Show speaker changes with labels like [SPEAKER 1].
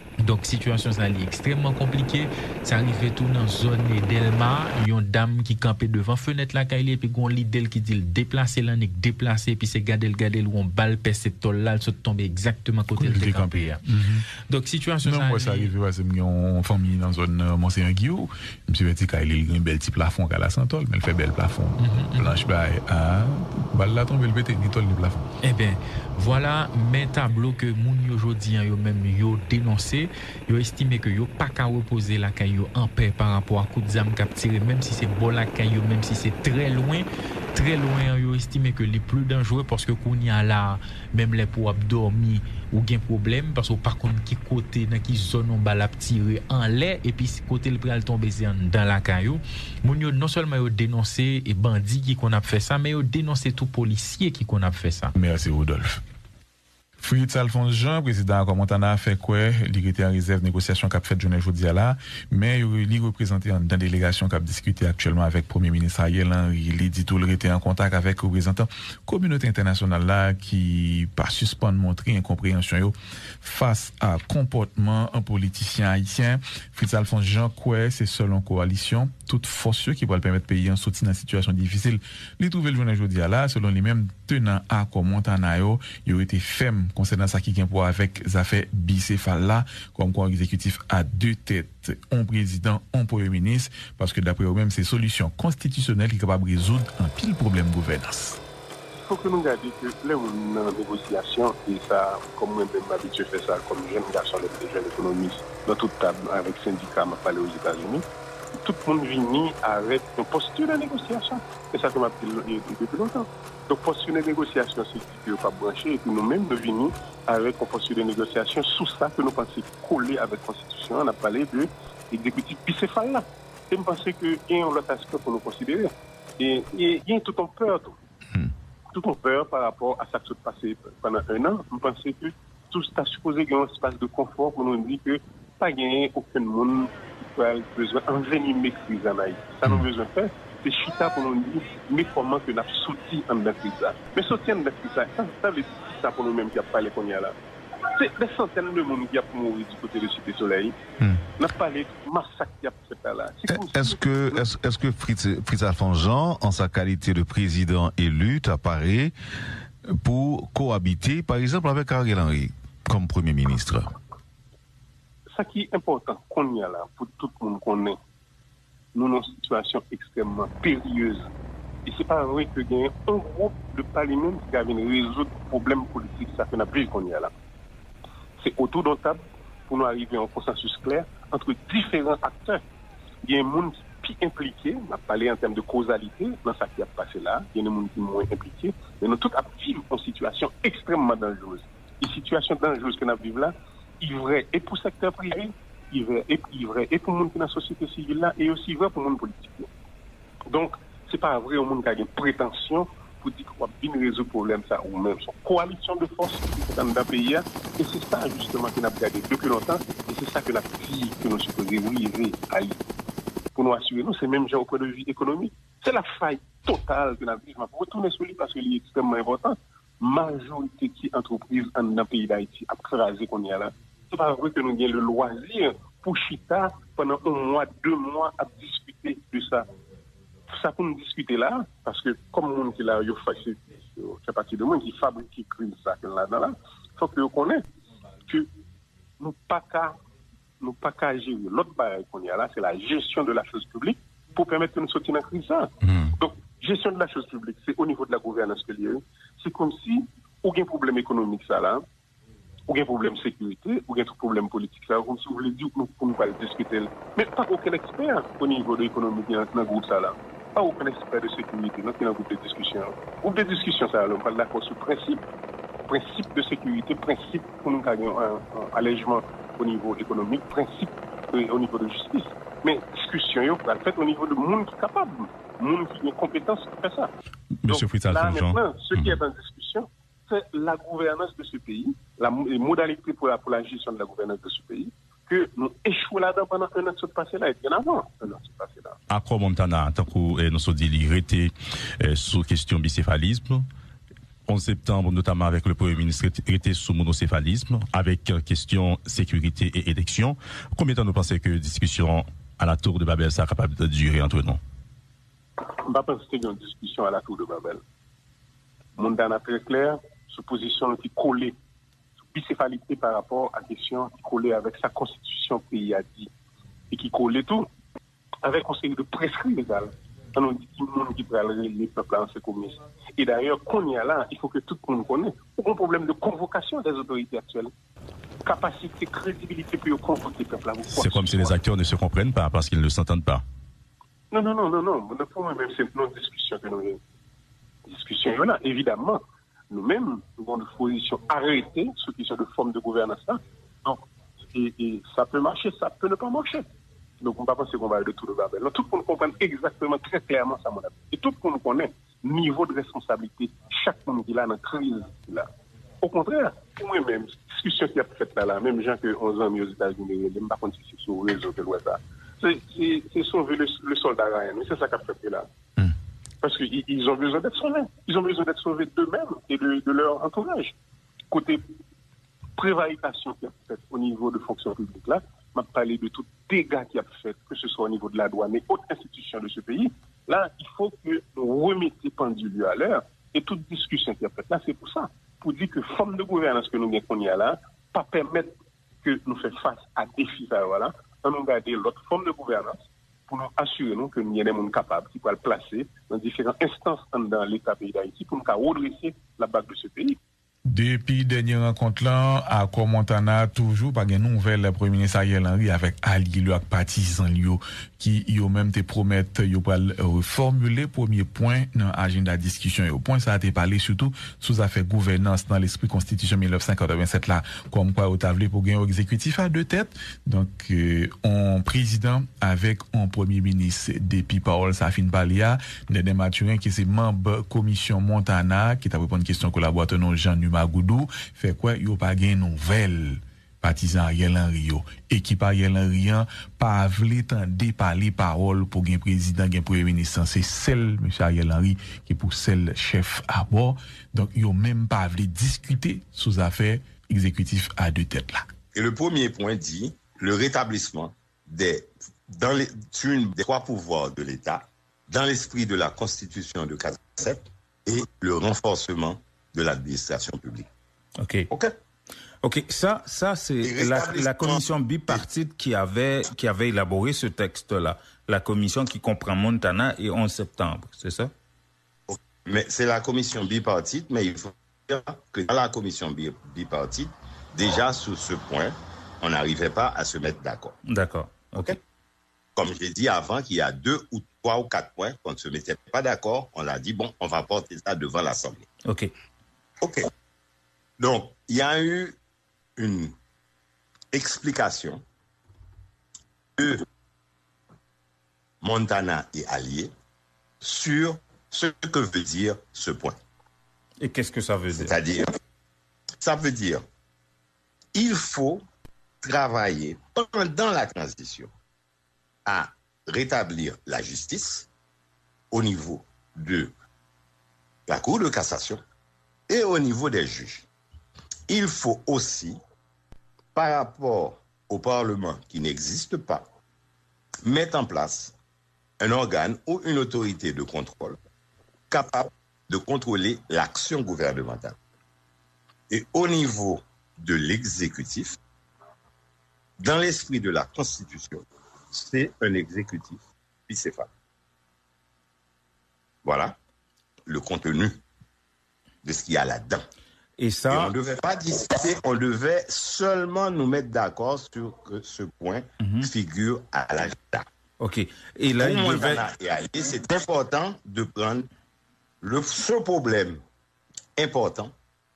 [SPEAKER 1] Donk situasyon sa li ekstremman komplike. Sa arrive tou nan zon Delma Yon dam ki kampe devan fenet la kaile Pi goun li del ki dil deplase lanik Deplase pi se gadel gadel Ou an bal pese tol lal Se tombe exactement kote l de kampe ya. Mhm.
[SPEAKER 2] Donk
[SPEAKER 1] situasyon
[SPEAKER 2] sa li Mwen sa arrive wase mwen fami nan zon euh, Monsenyon Giyou Mwen se veti kaile yon bel ti plafon Kala san tol men l fe bel plafon. Mhm, mhm. Blanche bay Bal la tombe l bete ni tol ni plafon.
[SPEAKER 1] E ben, wala men tablo ke moun yo jodi Yo men yo denonse repose, yo estime ke yo pa ka repose la kay yo anpe par rapport a kout zam kap tire, menm si se bol la kay yo, menm si se tre loin, tre loin yo estime ke li plou danjwe porske kon ya la, menm le pou ap dormi ou gen problem, porske ou par kon ki kote nan ki zon on bal ap tire an le, epi kote le pral tombe se an dan la kay yo, moun yo non solman yo denonse e bandi ki kon ap fe sa, men yo denonse tou polisye ki kon ap fe sa.
[SPEAKER 2] Mersi Rodolphe. Fritz Alphonse Jean, président Montana, fait quoi? Il était en réserve négociation qu'a fait journée aujourd'hui là, mais il représenté en- dans délégation qui a discuté actuellement avec Premier ministre Ariel Henry. Il dit tout, il était en contact avec le représentant communauté internationale là qui pas suspendre montrer incompréhension face à comportement un politicien haïtien. Fritz Alphonse Jean, quoi, c'est seul en coalition, toute force qui pourrait permettre de payer un soutien dans une situation difficile. Il trouve le journée aujourd'hui là, selon lui-même, tenant à comme Montana yo, il été ferme concernant ça qui vient pour avec affaires bicéphale là, comme quoi exécutif à deux têtes, un président, un premier ministre, parce que d'après eux-mêmes, c'est solution constitutionnelle qui est capable de résoudre un pile problème gouvernance.
[SPEAKER 3] Il faut que nous gardions que là, en négociation, et ça, comme moi-même m'habitue à faire ça, comme jeune garçon, les jeunes économistes, dans toute table, avec syndicat, m'a parlé aux États-Unis. Tout le monde vient avec une posture de négociation. C'est ça que m'a dit depuis longtemps. Donc, posture de négociation, c'est pas branché, et puis nous-mêmes, nous venons avec une posture de négociation sous ça que nous pensons coller avec la Constitution. On a parlé de l'exécutif bicéphale là. Et je pense qu'il y a un autre aspect pour nous considérer. Et il y a tout en peur, tout. Tout en peur par rapport à ça qui s'est passé pendant un an. Je pense que tout ça supposé qu'il y a un espace de confort pour nous dire que pas gagner aucun monde qui a besoin d'envenimer crise en Haïti. Ça nous besoin de faire, c'est chita pour nous dire, mais comment que nous avons soutenu en la crise Mais soutien en la crise ça, ça veut dire ça pour nous-mêmes qui a parlé qu'on y là. C'est des centaines de monde qui a mouru du côté de Cité Soleil. On a parlé de massacre qui a là.
[SPEAKER 4] Est-ce que, est-ce, est-ce que Fritz, Fritz en sa qualité de président élu, apparaît pour cohabiter, par exemple, avec Ariel Henry comme Premier ministre?
[SPEAKER 3] sa ki important kon ya la pou tout moun konen, nou nou situasyon ekstremman peryeuse. E se pa anwe ke genye an group de palimen ki gavine rezout problem politik sa fena priz kon ya la. Se otou dontab pou nou arrive an konsensus kler entre diferent akteur. Genye moun pi implike, na pale an tem de kozalite nan sa ki ap pase la, genye moun ki moun implike, men nou tout ap vive an situasyon ekstremman danjouz. E situasyon danjouz ke nan vive la, il vrai et pour le secteur privé, il vrai et, vrai et pour le monde qui est dans la société civile là, et aussi vrai pour le monde politique. Donc, c'est pas vrai au monde qui a une prétention pour dire qu'on va bien résoudre le problème ça, ou même son coalition de forces dans le pays, et c'est ça justement qu'on a regardé depuis longtemps, et c'est ça que la dit que nous supposons arriver à pour nous assurer, nous, c'est même genre au point de vue économique. C'est la faille totale que nous avons. Je vais retourner sur lui parce qu'il est extrêmement important. Majorité qui entreprise dans le pays d'Haïti a crasé qu'on y a là. C'est pas vrai que nous avons le loisir pour Chita pendant un mois, deux mois à discuter de ça. Ça pour nous discuter là, parce que comme le monde qui là, il fait partie de monde qui fabrique, qui crée ça là, là, là, faut que vous connaissez que nous pas qu'à nous pas qu'à gérer. L'autre barrière qu'on y a là, c'est la gestion de la chose publique pour permettre que nous sortions dans la crise. Donc, gestion de la chose publique, c'est au niveau de la gouvernance que lieu. C'est comme si, aucun problème économique ça là, aucun problème sécurité, aucun problème politique ça, comme si vous voulez dire que nous ne pas discuter. Mais pas aucun expert au niveau de l'économie dans le groupe ça là. Pas aucun expert de sécurité dans le groupe de discussion. Groupe de discussion ça là, on parle d'accord sur le principe. Principe de sécurité, principe pour nous gagner un, un allègement au niveau économique, principe au niveau de justice. Mais discussion, yo, va fait au niveau de monde qui est capable, monde qui a une compétence pour faire ça.
[SPEAKER 5] Monsieur
[SPEAKER 3] là, maintenant, ce qui est en discussion, c'est la gouvernance de ce pays, la, les modalités pour la, pour la gestion de la gouvernance de ce pays, que nous échouons là-dedans pendant un an de ce passé-là, et bien avant un an de ce passé-là.
[SPEAKER 5] Accro Montana, tant que nous sommes dit, il était sur question bicéphalisme, 11 septembre, notamment avec le Premier ministre, était sous monocéphalisme, avec question sécurité et élection. Combien de temps nous pensez que discussion à la tour de Babel sera capable de durer entre nous?
[SPEAKER 3] Je ne pense pas que c'était une discussion à la tour de Babel. Mondana très clair, sur position qui collait, sur bicéphalité par rapport à la question qui collait avec sa constitution pays a dit, et qui collait tout, avec un série de prescrits légales on dit tout le monde qui peut aller les peuples en. Et d'ailleurs, qu'on y a là, il faut que tout le monde connaisse. Aucun problème de convocation des autorités actuelles. Capacité, crédibilité pour convoquer les peuples.
[SPEAKER 5] C'est comme si les acteurs ne se comprennent pas parce qu'ils ne s'entendent pas.
[SPEAKER 3] Non, non, non, non, non. Nous pouvons même c'est une discussion que nous avons. Discussion là, évidemment. Nous-mêmes, nous avons une position arrêtée sur question de forme de gouvernance. Et, ça peut marcher, ça peut ne pas marcher. Donc, on ne va pas penser qu'on va aller de tout le Babel. tout le monde comprend exactement, très clairement ça, mon ami. Et tout le monde connaît le niveau de responsabilité, chaque monde qui est là dans la crise. Là. Au contraire, moi-même, discussion qui a fait là, là, même gens que 11 ans aux États-Unis, sais pas si c'est sur le réseau ça. C'est sauver le, le soldat Ryan. C'est ça qu'a fait là. Parce qu'ils ont besoin d'être sauvés. Ils ont besoin d'être sauvés d'eux-mêmes et de, leur entourage. Côté prévarication qui a fait au niveau de fonction publique là, m'a parlé de tout dégâts qui a fait, que ce soit au niveau de la douane et autres institutions de ce pays. Là, il faut que nous remettions pendule à l'heure et toute discussion qui a fait là, c'est pour ça. Pour dire que forme de gouvernance que nous avons qu'on y là, pas permettre que nous fassions face à défis, voilà, on nous garder l'autre forme de gouvernance pour nous assurer nous, que nous y des gens capables qui peuvent le placer dans différentes instances dans l'État pays d'Haïti pour nous redresser la base de ce pays.
[SPEAKER 2] Depi denye renkont lan, akor Montana toujou pa gen nouvel Premier Ministre Ariel Henry avek Ali Lou ak patizan li yo ki yo menm te promet yo pral reformule premier point nan agenda diskisyon yo. Point sa a te pale soutou sou gouvernance nan l'esprit konstitisyon 1957 la kom kwa yo tavle pou gen yo ekzekwitif a de tet. Donk, on prezident avek on Premier Ministre depi Paol Safin Balia, Nede Maturin ki se memb komisyon Montana ki ta repon kistyon kolabote non jan nou Magoudou, fè kwen yo pa gen nouvel patizan Ariel Henry yo. Ekip Ariel Henry an, pa avle tan depale parol pou gen prezident, gen pre-ministan. Se sel M. Ariel Henry ki pou sel chef abor. Donk yo menm pa avle diskute sou zafè exekutif a de tèt la.
[SPEAKER 6] Et le premier point dit, le rétablissement des trois pouvoirs de l'État dans l'esprit de la constitution de 47 et le renforcement de l'administration publique.
[SPEAKER 7] Ok.
[SPEAKER 6] Ok.
[SPEAKER 7] Ok, ça, ça c'est la, la, commission bipartite qui avait, qui avait élaboré ce texte-là. La commission qui comprend Montana et 11 septembre, c'est ça?
[SPEAKER 6] Mais c'est la commission bipartite, mais il faut dire que dans la commission bipartite, déjà sur ce point, on n'arrivait pas à se mettre d'accord.
[SPEAKER 7] D'accord.
[SPEAKER 6] Ok. Comme j'ai dit avant, qu'il y a deux ou trois ou quatre points qu'on ne se mettait pas d'accord, on a dit, bon, on va porter ça devant l'Assemblée.
[SPEAKER 7] Ok.
[SPEAKER 6] Ok. Donc, il y a eu une explication de Montana et Allier sur ce que veut dire ce point.
[SPEAKER 7] Et qu'est-ce que ça veut dire?
[SPEAKER 6] C'est-à-dire, ça veut dire, il faut travailler pendant la transition à rétablir la justice au niveau de la Cour de cassation et au niveau des juges. Il faut aussi, par rapport au Parlement qui n'existe pas, mettre en place un organe ou une autorité de contrôle capable de contrôler l'action gouvernementale. Et au niveau de l'exécutif, dans l'esprit de la Constitution, c'est un exécutif bicéphale. Voilà le contenu de ce qu'il y a là-dedans.
[SPEAKER 7] Et ça.
[SPEAKER 6] Et on ne devait pas discuter, on devait seulement nous mettre d'accord sur que ce point
[SPEAKER 7] Mhm.
[SPEAKER 6] figure à l'agenda.
[SPEAKER 7] Ok. Et là,
[SPEAKER 6] Pour
[SPEAKER 7] il devait.
[SPEAKER 6] C'est important de prendre le, ce problème important